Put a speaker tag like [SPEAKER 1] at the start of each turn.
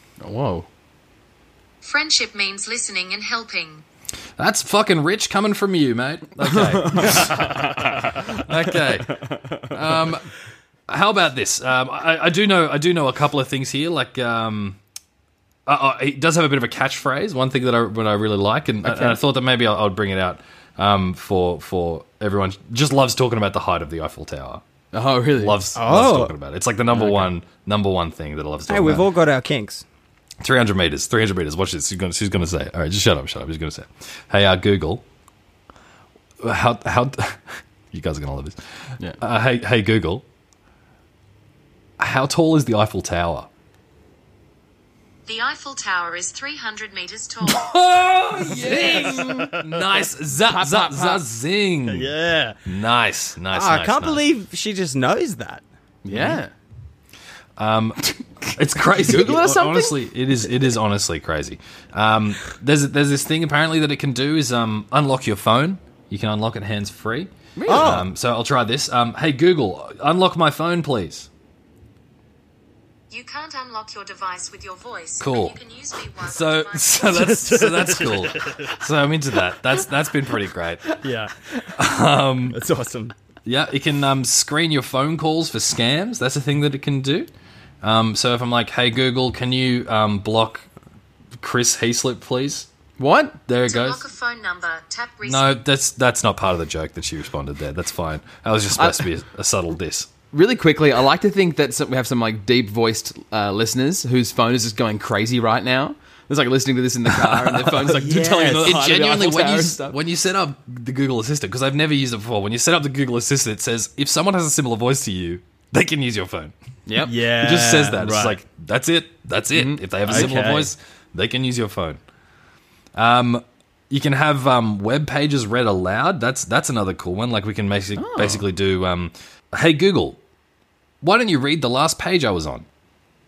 [SPEAKER 1] Whoa.
[SPEAKER 2] Friendship means listening and helping.
[SPEAKER 3] That's fucking rich coming from you, mate. Okay. okay. Um, how about this? Um, I, I do know. I do know a couple of things here. Like, um, uh, uh, he does have a bit of a catchphrase. One thing that I what I really like, and, and I thought that maybe I, I would bring it out um, for for everyone. Just loves talking about the height of the Eiffel Tower.
[SPEAKER 1] Oh, really?
[SPEAKER 3] Loves, loves
[SPEAKER 4] Oh.
[SPEAKER 3] talking about it. It's like the number one number one thing that I love.
[SPEAKER 4] Hey, we've all got our kinks.
[SPEAKER 3] 300 meters, 300 meters. Watch this. She's going, she's going to say, it. all right, just shut up, shut up. She's going to say, it. hey, uh, Google, how, how, you guys are going to love this.
[SPEAKER 1] Yeah.
[SPEAKER 3] Uh, hey, hey, Google, how tall is the Eiffel Tower?
[SPEAKER 2] The Eiffel Tower is 300 meters tall.
[SPEAKER 3] Nice. Zap, zap, zap, zing.
[SPEAKER 4] Yeah.
[SPEAKER 3] Nice, nice,
[SPEAKER 4] Ah, I
[SPEAKER 3] nice,
[SPEAKER 4] can't
[SPEAKER 3] nice.
[SPEAKER 4] believe she just knows that.
[SPEAKER 1] Yeah.
[SPEAKER 3] Um, It's crazy.
[SPEAKER 1] Google it or
[SPEAKER 3] Hon-
[SPEAKER 1] something?
[SPEAKER 3] Honestly, it is. It is honestly crazy. Um, there's there's this thing apparently that it can do is um, unlock your phone. You can unlock it hands free. Really? Um, so I'll try this. Um, hey Google, unlock my phone, please.
[SPEAKER 2] you can't unlock your device with your voice. but
[SPEAKER 3] Cool.
[SPEAKER 2] You can use V1
[SPEAKER 3] So
[SPEAKER 2] on device.
[SPEAKER 3] so that's so that's cool. So I'm into that. That's that's been pretty great.
[SPEAKER 4] Yeah. um, That's awesome.
[SPEAKER 3] Yeah, it can um, screen your phone calls for scams. That's a thing that it can do. Um, so if I'm like, hey Google, can you um, block Chris Heaslip, please?
[SPEAKER 1] What?
[SPEAKER 3] There it
[SPEAKER 2] to
[SPEAKER 3] goes.
[SPEAKER 2] lock a phone number, tap recent.
[SPEAKER 3] No, that's that's not part of the joke that she responded there. That's fine. That was just supposed to be a, a subtle diss.
[SPEAKER 1] Really quickly, I like to think that some, we have some like deep voiced uh, listeners whose phone is just going crazy right now. It's like listening to this in the car and their phone's like
[SPEAKER 4] Yes.
[SPEAKER 1] telling them
[SPEAKER 4] It
[SPEAKER 1] the
[SPEAKER 3] Genuinely, when you
[SPEAKER 1] stuff.
[SPEAKER 3] when you set up the Google Assistant, because I've never used it before, when you set up the Google Assistant, it says if someone has a similar voice to you, they can use your phone.
[SPEAKER 1] Yep. Mm-hmm.
[SPEAKER 4] Yeah.
[SPEAKER 3] It just says that. It's
[SPEAKER 4] right.
[SPEAKER 3] like that's it. That's it. If they have a similar
[SPEAKER 4] Okay.
[SPEAKER 3] voice, they can use your phone. Um, you can have um, web pages read aloud. That's that's another cool one. Like we can basic,
[SPEAKER 1] Oh.
[SPEAKER 3] basically do. Um, hey Google, why don't you read the last page I was on?